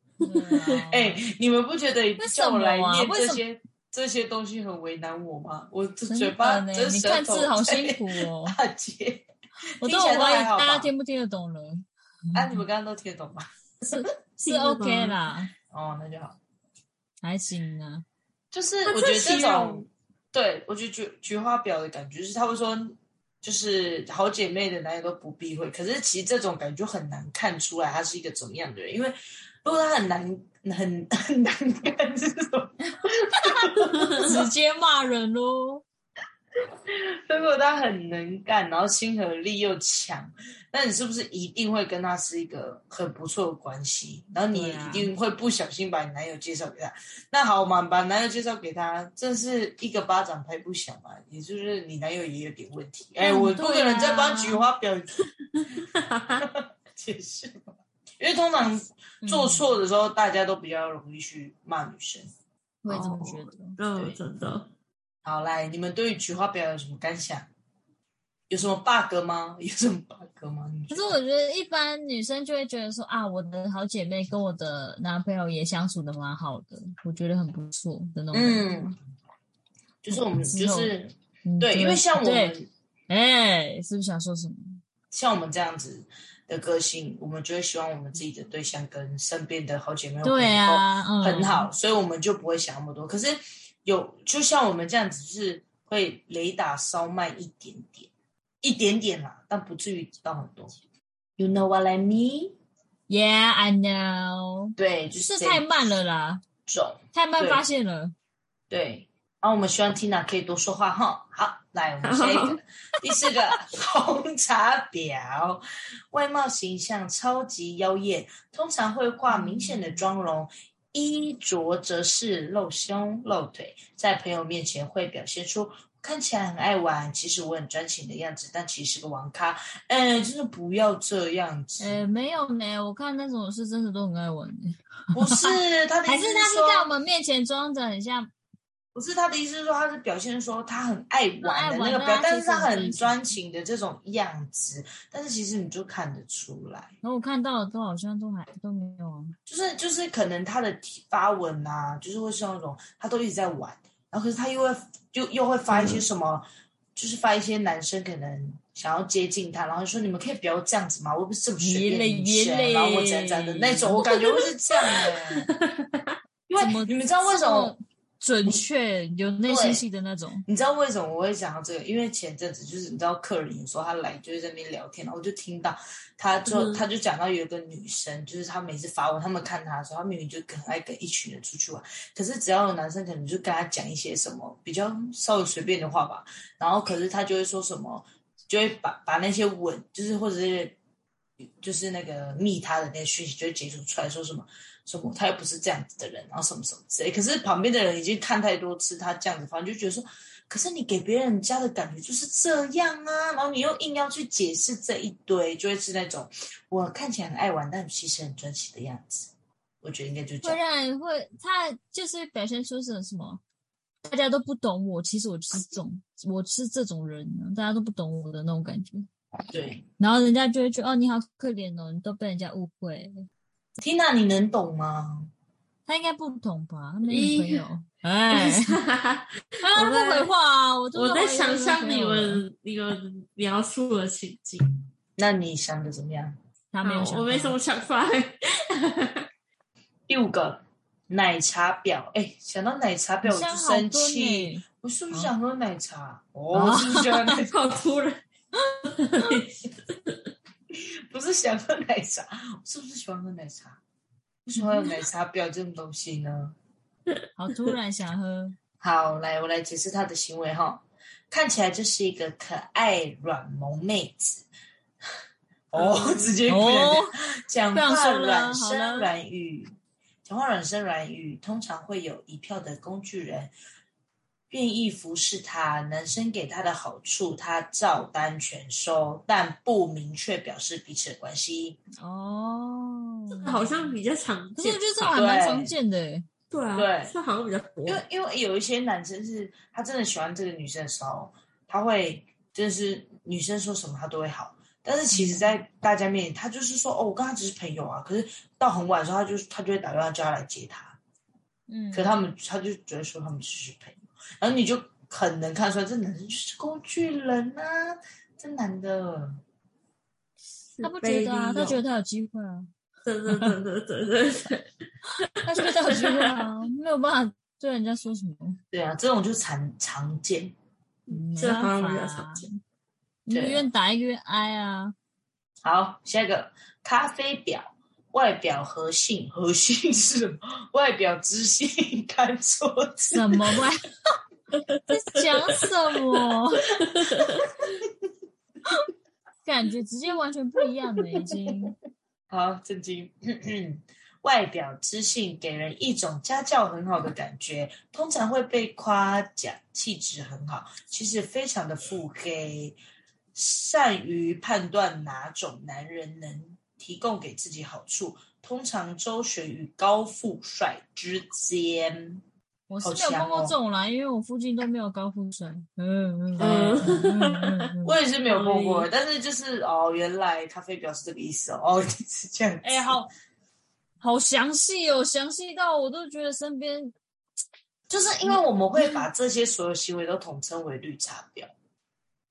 哎、，你们不觉得嗯什叫我来么啊念为这什些、这些东西很为难我吗？我这啊真嘴的巴呢这，你舌看头哎字好在辛苦哦，打结。我听都起来有都怀疑还好大家吧听不听得懂了，嗯哎、你们刚刚都听得懂吗？是啊 OK 啦，哦，那就好。还 行啊。就是那我觉得这这形种容，对我觉得菊菊花婊的感觉是，他会说，就是好姐妹的男友都不避讳。可是其实这种感觉就很难看出来他是一个怎么样的人，因为如果他很难很 很难看这种，直接骂人喽。如果他很能干，然后亲和力又强，那你是不是一定会跟他是一个很不错的关系？然后你也对啊一定会不小心把你男友介绍给他。那好嘛，把男友介绍给他，这是一个巴掌拍不响嘛，也就是你男友也有点问题。哎、嗯我不可能再对帮啊菊花 表解释嘛，因为通常嗯做错的时候，大家都比较容易去骂女生。我也这么觉得。嗯，对真 的，好，来，你们对于菊花表有什么感想？有什么 bug 吗？ 有什么 bug 吗？你觉可得是我觉得一般女生就会觉得说啊，我的好姐妹跟我的男朋友也相处的蛮好的，我觉得很不错的那种感觉。嗯，就是我们之就后是嗯对，因为像我对，们哎、是不是想说什么？像我们这样子的个性，我们就会希望我们自己的对象跟身边的好姐妹对啊，朋嗯，友都很好，所以我们就不会想那么多。可是有就像我们这样子，就是会雷打烧麦一点点，一点点啦，但不至于到很多。You know what I mean？ ，Yeah, I know，对，就是是太这慢了啦，种。太慢对发现了。对，然后我们希望 Tina 可以多说话哈。好，来我们下一好个， 第四个红茶婊，外貌形象超级妖艳，通常会化明显的妆容。衣着则是露胸露腿，在朋友面前会表现出看起来很爱玩，其实我很专情的样子，但其实是个玩咖。哎，真的不要这样子，哎、没有呢，我看那种是真的都很爱玩的，不是他的意还思是他是说在我们面前装着很像不是他的意思是说，他是表现说他很爱玩的那很爱玩个啊表，但是他其实很很专情的这种样子，但是其实你就看得出来，然后我看到的都好像都还都没有啊，就是就是可能他的发文啊，就是会是那种他都一直在玩，然后可是他又会就又会发一些什么，就是发一些男生可能想要接近他，然后说你们可以不要这样子嘛，我又不是这么随便的女爷嘞生，爷然后我怎样怎样的那种，我感觉会是这样 的、因怎为么你们知道为什么？准确有内心戏的那种？你知道为什么我会讲到这个？因为前阵子就是你知道客人有时候他来就是在那边聊天，然后我就听到他就、嗯他就讲到有一个女生，就是她每次发文，他们看她的时候，她明明就很爱跟一群人出去玩，可是只要有男生可能就跟她讲一些什么比较稍微随便的话吧，然后可是她就会说什么，就会把把那些吻就是或者是。就是那个密她的那些讯息就会解除出来，说什么什么他又不是这样子的人，然后什么什么之类。可是旁边的人已经看太多次他这样子，反正就觉得说，可是你给别人家的感觉就是这样啊，然后你又硬要去解释这一堆，就会是那种我看起来很爱玩，但其实很专情的样子。我觉得应该就这会样，让人会他就是表现出是什么？大家都不懂我，其实我就是这种，我是这种人啊，大家都不懂我的那种感觉。对。然后人家就会觉得哦，你好可怜哦，你都被人家误会。 Tina，你能懂吗？他应该不懂吧？他没女朋友。哎，他我不在回话啊！我我在想象你们，们你们描述的情境，那你想的怎么样？他没有想好法，我没什么想法。哎第五个奶茶婊，哎，想到奶茶婊我像就好生多啊气。 呢。我是不是想喝奶茶？哦，我是不是想喝奶茶？好突 然，不是想喝奶茶， 我是不是喜欢喝奶茶？为什么有奶茶婊这种东西呢？好突然 想喝，好，来，我来解释她的行为哈。看起来就是一个可爱软萌妹子。哦，直接不想哦讲不想话说了软好了声软语，讲话软声软语，通常会有一票的工具人愿意服侍他，男生给他的好处他照单全收，但不明确表示彼此的关系。哦，好像比较常可是见我觉。得这种啊还蛮常见的欸，对啊，对这好像比较多因。为因为有一些男生是他真的喜欢这个女生的时候，他会就是女生说什么他都会好，但是其实，在大家面前，他就是说哦，我跟他只是朋友啊。可是到很晚的时候，他就他就会打电话叫他来接他。嗯，可他们他就觉得说他们只是朋友，然后你就很能看出来，这男人就是工具人啊，这男的。他不觉得啊，他觉得得他有机会啊，真 的真的真的，他觉得他有机会啊，没有办法对人家说什么，对啊，这种就常常见，没这好办像法比较常啊，见。你对啊一愿打一个愿挨啊，好，下一个咖啡婊，外表和性， 和性是什么？外表知性，看错 字什，么外在讲什么？ 感觉直接完全不一样了，已经。好，震惊。 外表知性给人一种家教很好的感觉，通常会被夸奖气质很好，其实非常的腹黑，善于判断哪种男人能提供给自己好处，通常周旋于高富帅之间。我是没有碰过这种啦，因为我附近都没有高富帅。嗯嗯嗯嗯嗯 嗯我也是没有碰过，但是就是哦，原来咖啡表示这个意思哦，哦 是这样子。哎、好好详细哦，详细到我都觉得身边就是因为我们会把这些所有行为都统称为绿茶婊，